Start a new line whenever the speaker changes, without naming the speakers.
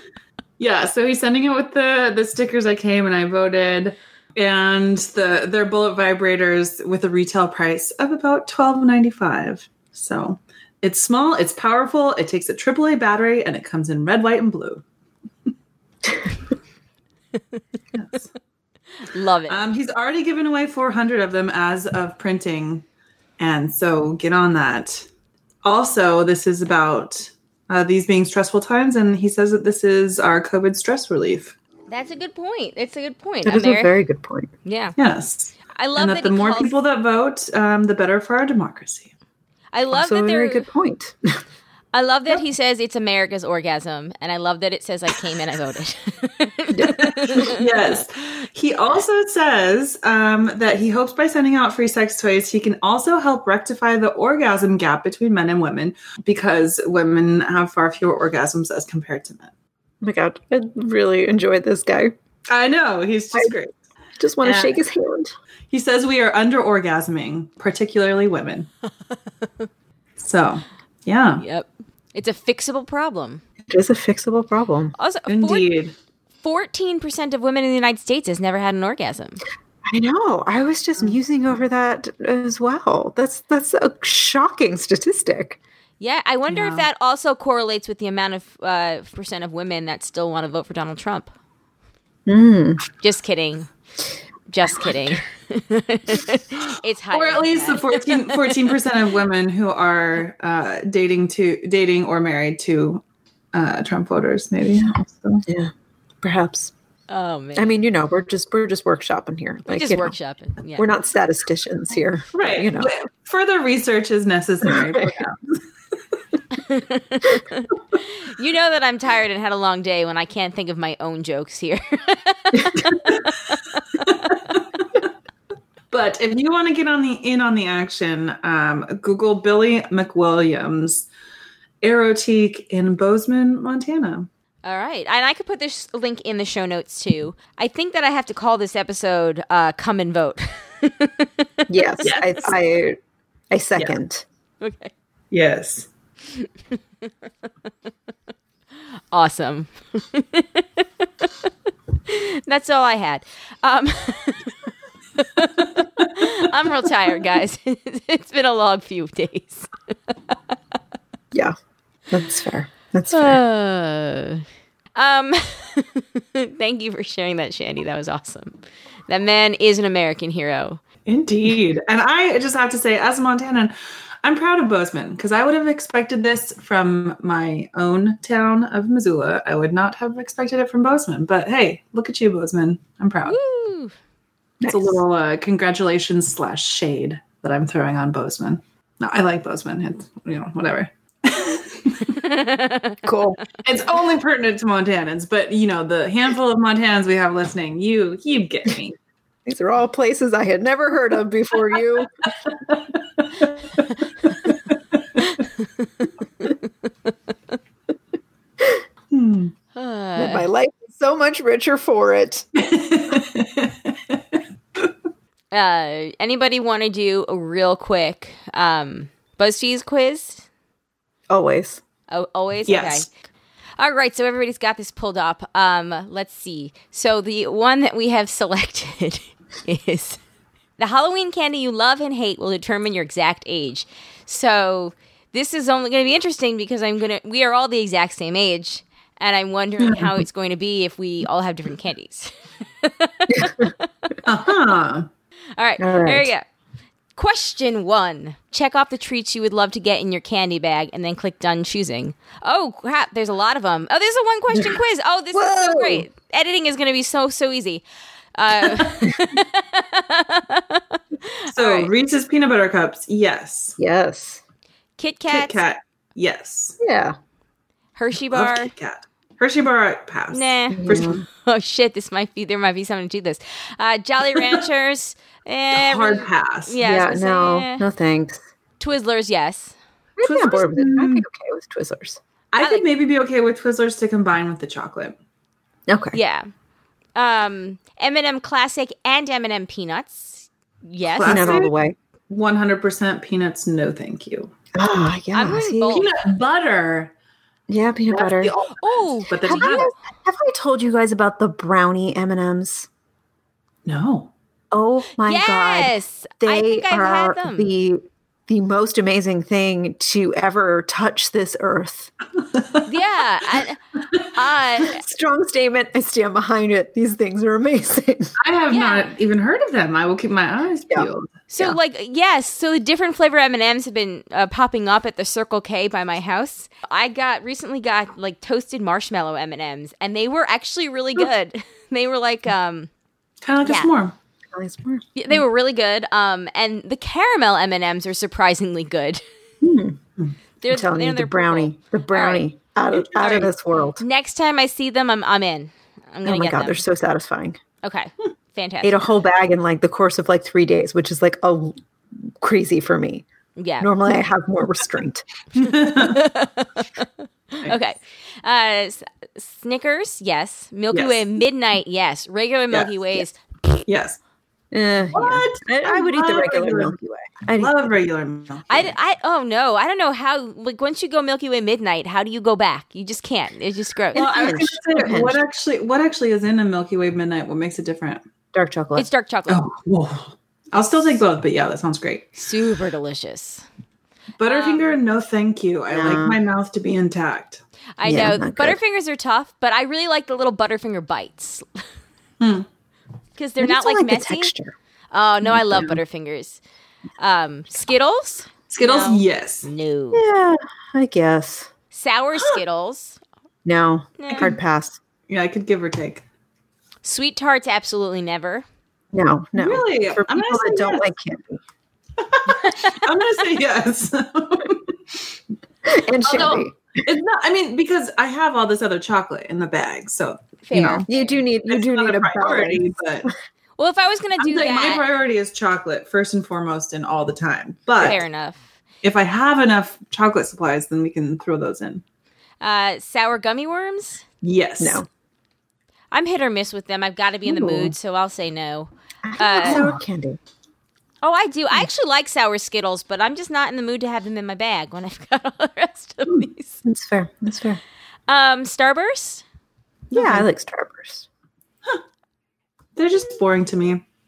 yeah, so he's sending it with the the stickers I came and I voted and the their bullet vibrators with a retail price of about twelve ninety five. So it's small, it's powerful, it takes a AAA battery, and it comes in red, white, and blue. yes.
Love it.
Um, he's already given away 400 of them as of printing. And so get on that. Also, this is about uh, these being stressful times. And he says that this is our COVID stress relief.
That's a good point. It's a good point.
That is a very good point.
yeah,
Yes.
I love
and
that,
that the more
calls-
people that vote, um, the better for our democracy.
I love
Also
that
a
they're.
very good point.
I love that he says it's America's orgasm, and I love that it says I came and I voted.
yes. He also says um, that he hopes by sending out free sex toys, he can also help rectify the orgasm gap between men and women because women have far fewer orgasms as compared to men.
Oh my god, I really enjoyed this guy.
I know. He's just
I-
great.
Just want to
Yeah.
shake his hand.
He says we are under orgasming, particularly women. so, yeah,
yep. It's a fixable problem.
It is a fixable problem.
Also,
indeed.
fourteen percent of women in the United States has never had an orgasm.
I know. I was just musing over that as well. That's that's a shocking statistic.
Yeah, I wonder if that also correlates with the amount of uh, percent of women that still want to vote for Donald Trump. Just kidding. Just kidding. it's higher.
Or at
than
least the
that.
14 percent of women who are uh, dating to dating or married to uh, Trump voters, maybe. So,
Yeah, perhaps.
Oh man,
I mean, you know, we're just we're just workshopping here.
we
Like,
just
you know,
workshopping. Yeah.
We're not statisticians here,
right.
You know.
Further research is necessary. perhaps.
You know that I'm tired and had a long day when I can't think of my own jokes here.
But if you want to get on the in on the action, um, Google Billy McWilliams, Erotique in Bozeman, Montana.
All right. And I could put this link in the show notes too. I think that I have to call this episode uh, Come and Vote.
Yes,
Yes.
I, I I second.
okay.
Yes.
Awesome. That's all I had. Um, I'm real tired, guys. it's been a long few days.
Yeah, that's fair. That's fair.
Uh, um, thank you for sharing that, Shandy. That was awesome. That man is an American hero.
Indeed. And I just have to say, as a Montanan, I'm proud of Bozeman because I would have expected this from my own town of Missoula. I would not have expected it from Bozeman. But hey, look at you, Bozeman. I'm proud.
Woo.
It's a little uh, congratulations slash shade that I'm throwing on Bozeman. No, I like Bozeman. It's, you know, whatever.
cool.
It's only pertinent to Montanans, but you know, the handful of Montanans we have listening, you you get me.
These are all places I had never heard of before you.
Hmm.
Uh,
my life is so much richer for it.
uh, anybody want to do a real quick um, BuzzFeed quiz?
Always.
Oh, always?
Yes.
Okay. All right, so everybody's got this pulled up. Um, let's see. So the one that we have selected is the Halloween candy you love and hate will determine your exact age. So this is only going to be interesting because I'm going to we are all the exact same age and I'm wondering how it's going to be if we all have different candies.
Uh-huh.
All right,
All right.
there you go. Question one. Check off the treats you would love to get in your candy bag and then click done choosing. Oh, crap. There's a lot of them. Oh, there's a one question quiz. Oh, this is so great. Editing is going to be so, so easy. Uh,
So
All right.
Reese's peanut butter cups, yes.
Yes.
Kit Kat.
Kit
Kat,
Kat, yes.
Yeah.
Hershey
Love
bar.
Kit Kat. Hershey bar pass.
Nah.
First-
Oh, shit. This might be, there might be something to do this. Uh, Jolly Ranchers. eh,
hard pass.
Yeah,
Yeah, no,
say, eh.
no thanks.
Twizzlers, yes.
I'd be on board with it. I'd
Mm.
be okay with Twizzlers.
I,
I
could
like-
maybe be okay with Twizzlers to combine with the chocolate.
Okay.
Yeah. Um, M&M Classic and M&M Peanuts. Yes.
Classic?
Peanut all the way.
100% peanuts, no thank you.
Oh, yeah.
I'm going
see?
Peanut butter.
Yeah, peanut
that's
butter.
the.
Oh,
but then
Have, you guys, have I told you guys about the brownie M&Ms?
no.
Oh my god.
yes.
They
I think I've
are
had them.
the the most amazing thing to ever touch this earth.
yeah. I, uh,
Strong statement. I stand behind it. These things are amazing.
I have
Yeah.
not even heard of them. I will keep my eyes
Yeah.
peeled.
so
Yeah.
like yes, so the different flavor M&Ms have been uh, popping up at the Circle K by my house. I got recently got like toasted marshmallow M&Ms and they were actually really good. they were like um
Kind of like
Yeah.
a s'more.
Nice more.
yeah, they were really good. Um and the caramel M&Ms are surprisingly good.
Hmm.
They're,
I'm telling
they're
you, the
their
brownie, the brownie, out of out of this world.
Next time I see them, I'm I'm in. I'm gonna
Oh my
get
god,
them.
they're so satisfying.
Okay, fantastic.
Ate a whole bag in like the course of like three days, which is like a crazy for me.
yeah.
Normally, I have more restraint.
Okay. Uh, Snickers, yes. Milky
Yes.
Way Midnight, yes. Regular Milky
Yes,
Ways,
yes.
Eh, yeah.
What?
I, I would eat the regular
regular-
Milky Way. I'd eat-
Love regular milk.
I, I oh no I don't know how like once you go Milky Way midnight how do you go back you just can't it's just gross
Well, I was gonna say, what actually, what actually is in a Milky Way Midnight? What makes it different?
dark chocolate.
it's dark chocolate
Oh, whoa. I'll still take both, but yeah, that sounds great.
super delicious
Butterfinger, no, thank you. I
No.
like my mouth to be intact.
I
Yeah,
know
not good.
Butterfingers are tough but I really like the little Butterfinger bites
Hmm.
Because they're not
just don't
like,
the
messy
texture.
oh no I love Butterfingers um Skittles
Skittles,
No.
yes.
no
Yeah, I guess.
sour Skittles
No,
Nah.
hard pass.
Yeah, I could give or take.
sweet tarts absolutely never
No, no.
Really?
For
I'm gonna
people that
say
don't
yes.
like candy
I'm gonna say yes.
and
Although-
candy,
it's not. I mean, because I have all this other chocolate in the bag, so
fair
you know,
you do need you do need a
priority.
balance.
But
well if I was gonna
I'm
do
saying my priority is chocolate first and foremost, and all the time. But
fair enough
if I have enough chocolate supplies, then we can throw those in.
uh sour gummy worms
Yes.
No,
I'm hit or miss with them. I've got to be in the
Ooh.
mood, so I'll say no.
I
Uh,
sour candy.
Oh, I do. I actually like sour Skittles, but I'm just not in the mood to have them in my bag when I've got all the rest of these.
That's fair. That's fair.
Um, Starburst.
Yeah, I like Starburst.
They're just boring to me.